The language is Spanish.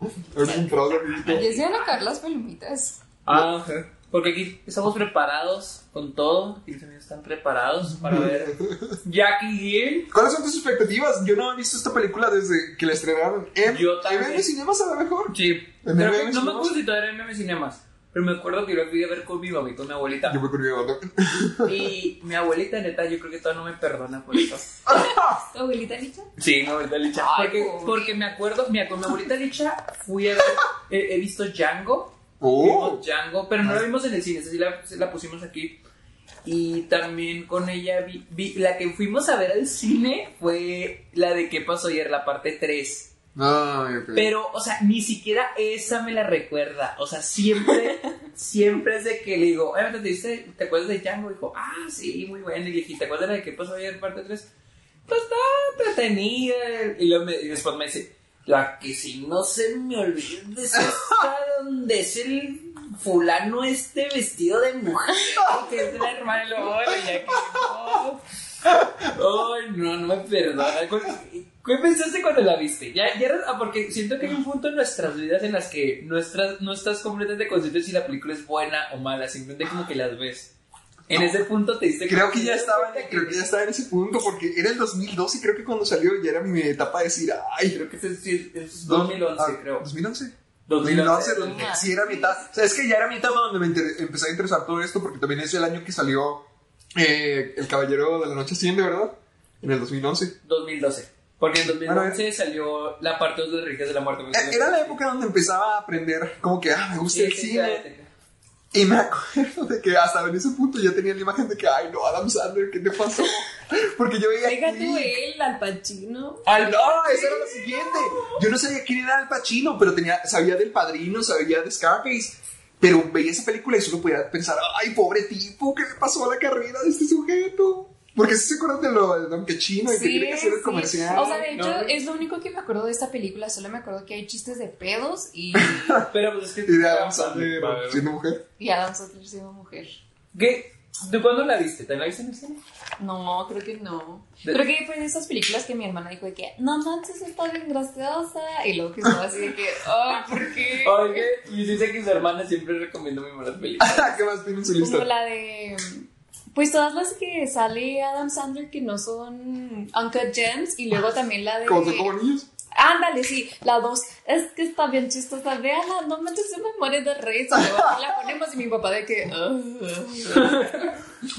Es un problema. Yo sé anotar las palomitas. Ah, porque aquí estamos preparados con todo. Y los amigos están preparados para ver Jackie Gill. ¿Cuáles son tus expectativas? Yo no he visto esta película desde que la estrenaron en Yo también. en Cinemas a lo mejor. Sí. ¿En Creo MM que- no me Cinemas? acuerdo si todavía era MM Cinemas. Pero me acuerdo que lo fui a ver con mi mamá y con mi abuelita. Yo me curioso. Y mi abuelita, neta, yo creo que todavía no me perdona por eso. ¿Tu abuelita Licha? Sí, mi abuelita Licha. Ay, porque, pobre. porque me acuerdo, mira, con mi abuelita Licha fui a ver, he, he visto Django. Oh. Vimos Django, pero no la vimos en el cine, esa sí la, la pusimos aquí. Y también con ella vi, vi- la que fuimos a ver al cine fue la de ¿Qué pasó ayer? La parte 3. Ay, ok. Pero, o sea, ni siquiera esa me la recuerda. O sea, siempre, siempre es de que le digo, "Ay, ¿te, diste- ¿te acuerdas de Django? Dijo, ah, sí, muy bueno. Y le dije, ¿te acuerdas de la de qué pasó ayer, parte 3? Pues está entretenida. Y, luego me- y después me dice, la que si no se me olvida es esta donde es el fulano este vestido de mujer. Que es la hermana de lo bueno, ya que... no. Ay, no, no me perdona. ¿Cu- ¿Qué pensaste cuando la viste? Ya, ya, ah, porque siento que hay un punto en nuestras vidas en las que nuestras, no estás completamente consciente si la película es buena o mala, simplemente como que las ves. En ese punto te diste Creo que te ya das estaba, cuenta creo que ya estaba en ese punto porque era el 2012 creo que cuando salió ya era mi etapa de decir, ay, Creo que es, es- es 2011, ah, creo. 2011. 2011, 2011, 2011, sí, era mi etapa. O sea, es que ya era mi etapa donde me inter- empecé a interesar todo esto porque también es el año que salió eh, El Caballero de la Noche Asciende, ¿verdad? En el 2011. 2012. Porque Ah, en 2011 Bueno, salió la parte 2 de Riqueza de la Muerte. pues, E- eh. Era la época donde empezaba a aprender como que, ah, me gusta Sí, el sí, cine. sí, sí. Y me acuerdo de que hasta en ese punto ya tenía la imagen de que, ay, no, Adam Sandler, ¿qué te pasó? Porque yo veía. Deja Click. tú él, al Pacino. Al- no, esa era la siguiente. Yo no sabía quién era Al Pacino, pero tenía, sabía del Padrino, sabía de Scarface. Pero veía esa película y solo podía pensar, ay, pobre tipo, ¿qué le pasó a la carrera de este sujeto? Porque si se acuerdan de lo de Don Quechino y que tiene que hacer el sí. comercial. O sea, de hecho, ¿no? es lo único que me acuerdo de esta película. Solo me acuerdo que hay chistes de pedos y, Pero pues es que. Y de Adam Sandler siendo mujer. y Adam Sandler siendo mujer. ¿Qué? ¿De cuándo la viste? ¿Te la viste en el cine? No, creo que no. De- Creo que fue de esas películas que mi hermana dijo de que no manches, está bien graciosa. Y luego que estaba así de que, ay, ¿por qué? Oye, y dice que su hermana siempre recomienda muy malas películas. ¿Qué más tiene en su Como lista? la de. Pues todas las que sale Adam Sandler que no son Uncut Gems y luego también la de. Como son como niños. Ándale, sí, la dos. Es que está bien chistosa. Veanla, no manches, se me muere de risa. Luego aquí la ponemos y mi papá de que. "Ugh".